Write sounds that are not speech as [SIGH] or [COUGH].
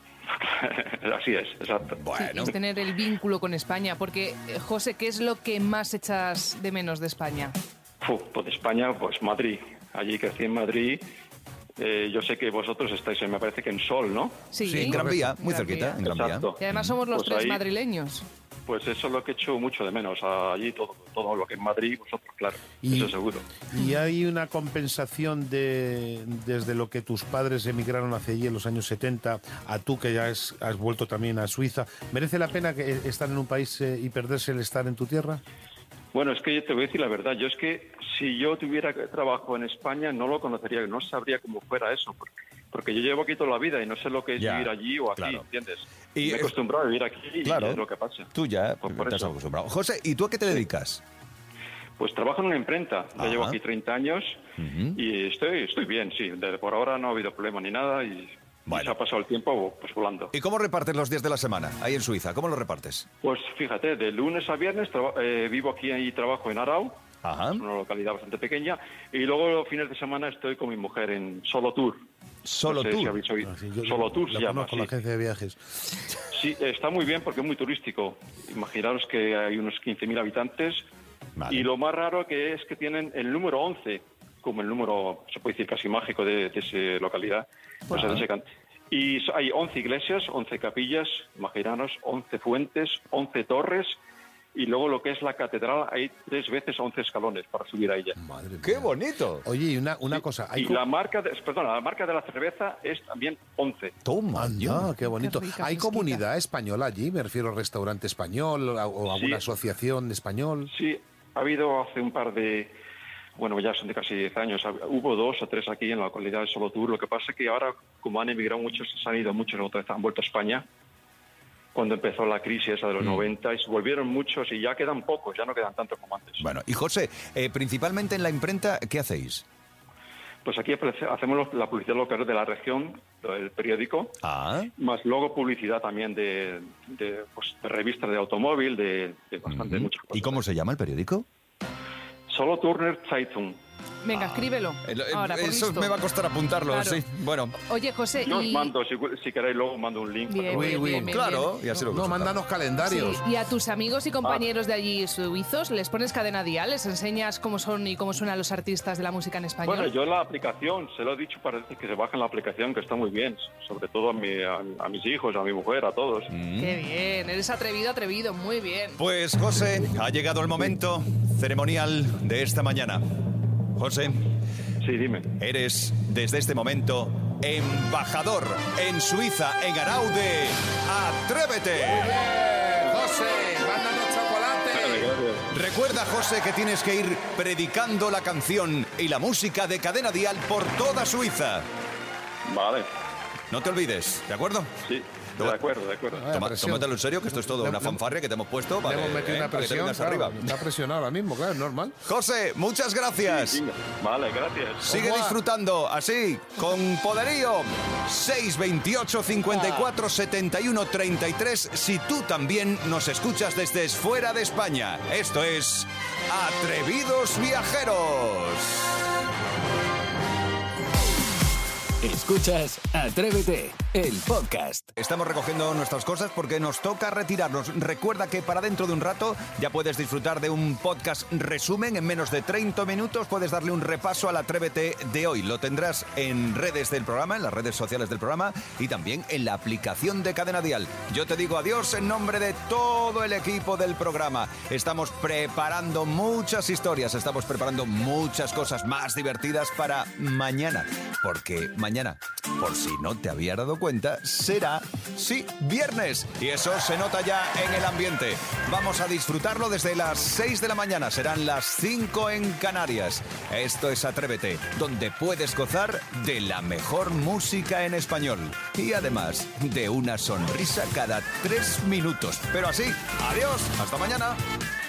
[LAUGHS] Así es, exacto. Bueno. Es tener el vínculo con España, porque, eh, José, ¿qué es lo que más echas de menos de España? Fu, pues de España, pues Madrid. Allí crecí en Madrid. Eh, yo sé que vosotros estáis, eh, me parece que en Sol, ¿no? Sí. Sí, en Gran Vía, muy cerquita, en Gran Vía. Exacto. Y además somos los Pues tres ahí, madrileños. Pues eso es lo que echo mucho de menos. Allí todo, todo lo que es Madrid, vosotros, claro. Y- Eso seguro. ¿Y hay una compensación de desde lo que tus padres emigraron hacia allí en los años 70 a tú que ya has, has vuelto también a Suiza? ¿Merece la pena que estar en un país eh, y perderse el estar en tu tierra? Bueno, es que yo te voy a decir la verdad. Yo es que si yo tuviera trabajo en España no lo conocería, no sabría cómo fuera eso. Porque, porque yo llevo aquí toda la vida y no sé lo que es Ya, vivir allí o aquí, claro. ¿entiendes? Y me he es- acostumbrado a vivir aquí y Claro. es lo que pasa. Pues Tú ya por te has eso. acostumbrado. José, ¿y tú a qué te dedicas? Pues trabajo en una imprenta. Ya Ajá. llevo aquí 30 años y estoy, estoy bien, sí. De- por ahora no ha habido problema ni nada y, y se ha pasado el tiempo pues volando. ¿Y cómo repartes los días de la semana ahí en Suiza? ¿Cómo los repartes? Pues fíjate, de lunes a viernes traba- eh, vivo aquí y trabajo en Arau, es una localidad bastante pequeña, y luego los fines de semana estoy con mi mujer en Solo Tour. Solo No sé Tour. si habéis oído. Ah, sí, yo- Solo Tour la se llama, conozco, la sí. agencia de viajes. Sí, está muy bien porque es muy turístico. Imaginaros que hay unos 15.000 habitantes y lo más raro que es que tienen el número 11 como el número, se puede decir, casi mágico de, de esa localidad. o sea, de ese cant- Y so- hay 11 iglesias, 11 capillas, imaginaros, 11 fuentes, 11 torres y luego lo que es la catedral hay tres veces 11 escalones para subir a ella. ¡Qué bonito! Oye, y una, una cosa. Hay Y co- la marca, de, perdona, la marca de la cerveza es también 11. Toma, Anda, qué bonito. Qué rica, ¿Hay fresquita. comunidad española allí? Me refiero a restaurante español a- o alguna Sí. asociación de español. Sí, ha habido hace un par de, bueno, ya son de casi 10 años, hab- hubo dos o tres aquí en la localidad de Solo Tour. Lo que pasa es que ahora, como han emigrado muchos, se han ido muchos otra vez, han vuelto a España cuando empezó la crisis esa de Mm. los 90 y se volvieron muchos y ya quedan pocos, ya no quedan tantos como antes. Bueno, y José, eh, principalmente en la imprenta, ¿qué hacéis? Pues aquí aparece- hacemos los- la publicidad local de la región, el periódico, Ah, más luego publicidad también de, de, pues, de revistas de automóvil, de, de bastante mucho. Mm. ¿y cómo se llama el periódico? Solo Turner Zeitung. Venga, escríbelo. Ahora, por Eso listo. me va a costar apuntarlo, Claro. sí. Bueno, Oye, José, Yo os y- mando, si, si queréis, luego os mando un link. Bien, para bien, que lo veáis. bien, bien, Claro, bien. y así lo No, mándanos calendarios. Sí, y a tus amigos y Ah. compañeros de allí suizos, ¿les pones cadena dial? ¿Les enseñas cómo son y cómo suenan los artistas de la música en español? Bueno, yo la aplicación, se lo he dicho para que se bajen la aplicación, que está muy bien, sobre todo a, mi- a, a mis hijos, a mi mujer, a todos. Qué bien, eres atrevido, atrevido, muy bien. Pues José, ha llegado el momento ceremonial de esta mañana. José. Sí, dime. Eres, desde este momento, embajador en Suiza, en Araude. ¡Atrévete! José, mándanos chocolate. Recuerda, José, que tienes que ir predicando la canción y la música de Cadena Dial por toda Suiza. Vale. No te olvides, ¿de acuerdo? Sí, de acuerdo, de acuerdo. Toma, presión. tómatelo en serio, que esto es todo Le- una le- fanfarria que te hemos puesto. Le vale, hemos metido eh, una para que te presión, vengas claro, arriba. está presionado ahora mismo, claro, es normal. José, muchas gracias. Vale, gracias. Sigue disfrutando así, con poderío. 628 54 71 33 si tú también nos escuchas desde fuera de España. Esto es Atrevidos Viajeros. Escuchas Atrévete, el podcast. Estamos recogiendo nuestras cosas porque nos toca retirarnos. Recuerda que para dentro de un rato ya puedes disfrutar de un podcast resumen. En menos de 30 minutos puedes darle un repaso al Atrévete de hoy. Lo tendrás en redes del programa, en las redes sociales del programa y también en la aplicación de Cadena Dial. Yo te digo adiós en nombre de todo el equipo del programa. Estamos preparando muchas historias, estamos preparando muchas cosas más divertidas para mañana. Porque mañana... mañana. Por si no te había dado cuenta, será, sí, viernes. Y eso se nota ya en el ambiente. Vamos a disfrutarlo desde las 6 de la mañana. Serán las 5 en Canarias. Esto es Atrévete, donde puedes gozar de la mejor música en español. Y además de una sonrisa cada 3 minutos. Pero así, adiós, hasta mañana.